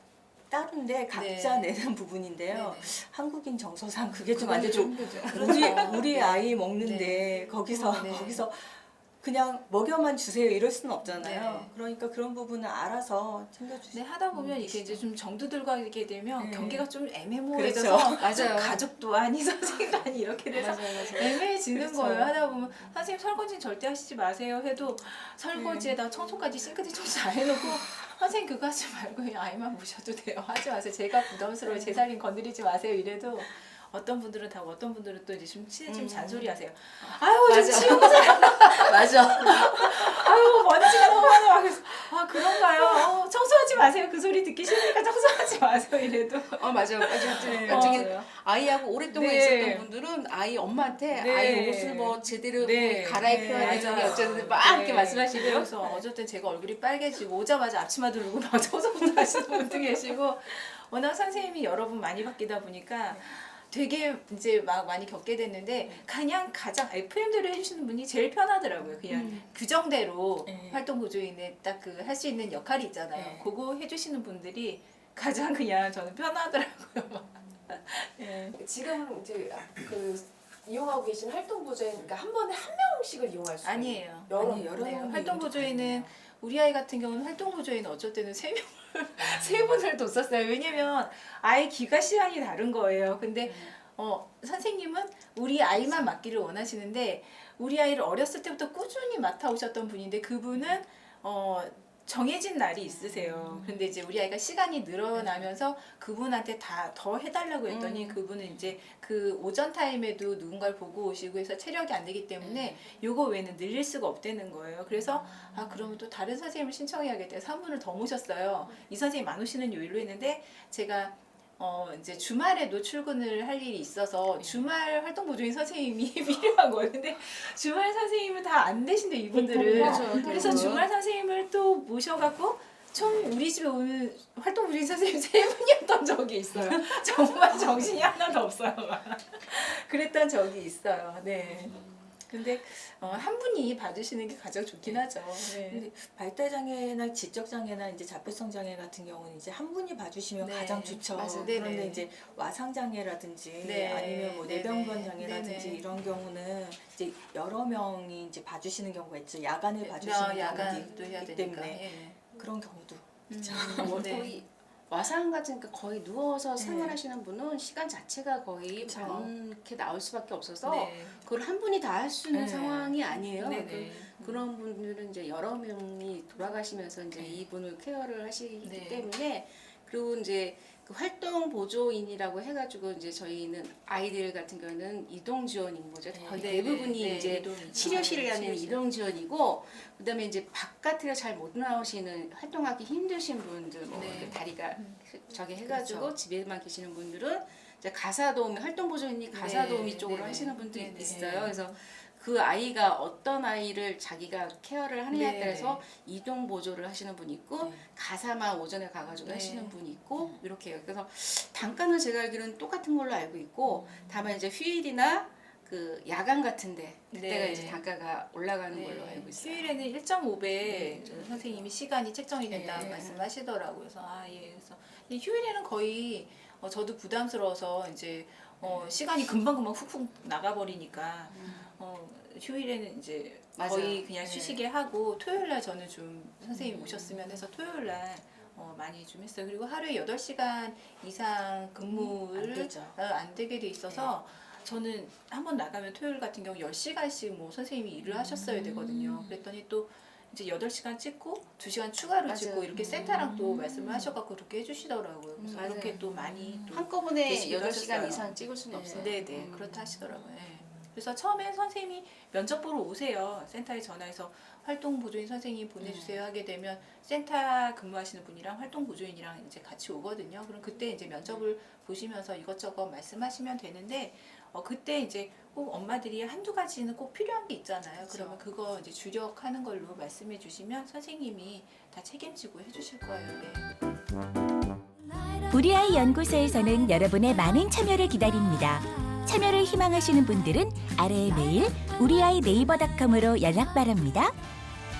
따른데 각자 네. 내는 부분인데요. 네네. 한국인 정서상 그게 좀 안 되죠. 우리. 우리 네. 아이 먹는데 네. 거기서 네. 거기서 그냥 먹여만 주세요 이럴 수는 없잖아요. 네. 그러니까 그런 부분은 알아서 네, 챙겨주세요. 하다 보면 이게 이제 좀 정도 들어가게 되면 네. 경계가 좀 그렇죠. 애매모호해져서 맞아요. 가족도 아니 선생님도 아니 이렇게 돼서 맞아요, 맞아요. 애매해지는 그렇죠. 거예요. 하다 보면 선생님 설거지는 절대 하시지 마세요 해도 설거지에다 청소까지 싱크대 청소 다 해놓고 선생님 그거 하지 말고 그냥 아이만 모셔도 돼요. 하지 마세요. 제가 부담스러워 제 살림 건드리지 마세요 이래도 어떤 분들은 다 어떤 분들은 또 이제 좀 친해지면 음. 잔소리 하세요. 아유 좀 맞아. 치우고 살 맞아. 아유 먼지가 너무 많아 그래서 아 그런가요? 어, 청소하지 마세요. 그 소리 듣기 싫으니까 청소하지 마세요 이래도. 어 맞아요. 맞아요. 네, 나중에 맞아요. 아이하고 오랫동안 네. 있었던 분들은 아이 엄마한테 네. 아이 옷을 뭐 제대로 네. 뭐 갈아입혀야 네, 게 맞아요. 어쩌는데 막 네. 이렇게 말씀하시고요. 그래서 어쨌든 제가 얼굴이 빨개지고 오자마자 앞치마 두르고 막 청소부터 하시는 분도 계시고 워낙 선생님이 여러 분 많이 바뀌다 보니까 되게 이제 막 많이 겪게 됐는데 그냥 가장 FM대로 해주시는 분이 제일 편하더라고요. 그냥 음. 규정대로 네. 활동 보조인의 딱그 할 수 있는 역할이 있잖아요. 네. 그거 해주시는 분들이 가장 그냥 저는 편하더라고요. 네. 지금 이제 그 이용하고 계신 활동 보조인 그러니까 한 번에 한 명씩을 이용할 수 아니에요. 있는 여러 아니, 여러 네, 명이 활동 보조인은. 우리 아이 같은 경우는 활동 보조인 어쩔 때는 세 명을 세 분을 뒀었어요. 왜냐면 아이 기가 시간이 다른 거예요. 근데 어 선생님은 우리 아이만 맡기를 원하시는데 우리 아이를 어렸을 때부터 꾸준히 맡아 오셨던 분인데 그분은 어 정해진 날이 있으세요. 근데 이제 우리 아이가 시간이 늘어나면서 그분한테 다 더 해달라고 했더니 그분은 이제 그 오전 타임에도 누군가를 보고 오시고 해서 체력이 안 되기 때문에 요거 외에는 늘릴 수가 없다는 거예요. 그래서 아 그러면 또 다른 선생님을 신청해야겠다 해서 한 분을 더 모셨어요. 이 선생님 안 오시는 요일로 했는데 제가 어 이제 주말에도 출근을 할 일이 있어서 주말 활동 보조인 선생님이 필요한 거예요. 근데 주말 선생님은 다 안 되신데 이분들은 그렇죠. 그래서. 주말 선생님을 또 모셔갖고 총 우리 집에 오는 활동 보조인 선생님 세 분이었던 적이 있어요. 정말 정신이 하나도 없어요. 그랬던 적이 있어요. 네. 근데 어, 한 분이 받으시는 게 가장 좋긴 하죠. 네. 근데 발달 장애나 지적 장애나 이제 자폐성 장애 같은 경우는 이제 한 분이 봐주시면 네. 가장 좋죠. 맞아요. 네네. 그런데 이제 와상 장애라든지 네. 아니면 뭐 네네. 뇌병변 장애라든지 네네. 이런 경우는 이제 여러 명이 이제 봐주시는 경우가 있죠. 야간을 봐주시는 아, 경우도 야간도 해야 있기 되니까. 때문에 예. 그런 경우도 있죠. 뭐 네. 거의 와상 같은 그 거의 누워서 생활하시는 분은 시간 자체가 거의 그쵸. 많게 나올 수밖에 없어서 네. 그걸 한 분이 다 할 수 있는 네. 상황이 아니에요. 네 네. 그, 런 분들은 이제 여러 명이 돌아가시면서 이제 이분을 케어를 하시기 네. 때문에 그리고 이제 그 활동 보조인이라고 해가지고 이제 저희는 아이들 같은 경우는 이동 지원인 거죠. 거의 네, 대부분이 네, 이제 이동이죠. 치료실에 네, 가는 치료실. 이동 지원이고 그다음에 이제 바깥으로 잘 못 나오시는 활동하기 힘드신 분들 뭐 네. 이렇게 다리가 저기 해가지고 그렇죠. 집에만 계시는 분들은 이제 가사 도우미 활동 보조인이 가사 네, 도우미 쪽으로 네, 하시는 분들이 네, 네. 있어요. 그래서 그 아이가 어떤 아이를 자기가 케어를 하느냐에 네, 따라서 이동 보조를 하시는 분이 있고 네. 가사만 오전에 가가지고 네. 하시는 분이 있고 이렇게 해요. 그래서 단가는 제가 알기로는 똑같은 걸로 알고 있고 다만 이제 휴일이나 그 야간 같은데 그때가 네. 이제 단가가 올라가는 네. 걸로 알고 있어요. 휴일에는 1.5배 선생님이 시간이 책정이 된다 네. 말씀하시더라고요. 그래서 아 예. 그래서 이 휴일에는 거의 어, 저도 부담스러워서 이제 어, 시간이 금방 금방 훅훅 나가버리니까 어, 휴일에는 이제 맞아요. 거의 그냥 네. 쉬시게 하고 토요일 날 저는 좀 선생님 오셨으면 해서 토요일 날 어, 많이 좀 했어요. 그리고 하루에 8시간 이상 근무를 안 되죠. 어, 안 되게 돼 있어서 저는 한 번 나가면 토요일 같은 경우 10시간씩 뭐 선생님이 일을 하셨어야 되거든요. 그랬더니 또 이제 8시간 찍고 2시간 추가로 맞아요. 찍고 이렇게 센터랑 또 말씀을 하셔갖고 그렇게 해주시더라고요. 그래서 맞아요. 그렇게 또 많이 또 한꺼번에 계시기도 8시간 하셨어요. 이상 찍을 수는 없어요. 네네 음. 그렇다 하시더라고요. 예. 그래서 처음에 선생님이 면접 보러 오세요. 센터에 전화해서 활동 보조인 선생님 보내주세요 하게 되면 센터 근무하시는 분이랑 활동 보조인이랑 이제 같이 오거든요. 그럼 그때 이제 면접을 보시면서 이것저것 말씀하시면 되는데 어, 그때 이제 꼭 엄마들이 한두 가지는 꼭 필요한 게 있잖아요. 그렇죠. 그러면 그거 이제 주력하는 걸로 말씀해 주시면 선생님이 다 책임지고 해주실 거예요. 네. 우리 아이 연구소에서는 여러분의 많은 참여를 기다립니다. 참여를 희망하시는 분들은 아래의 메일 우리 아이 네이버닷컴으로 연락 바랍니다.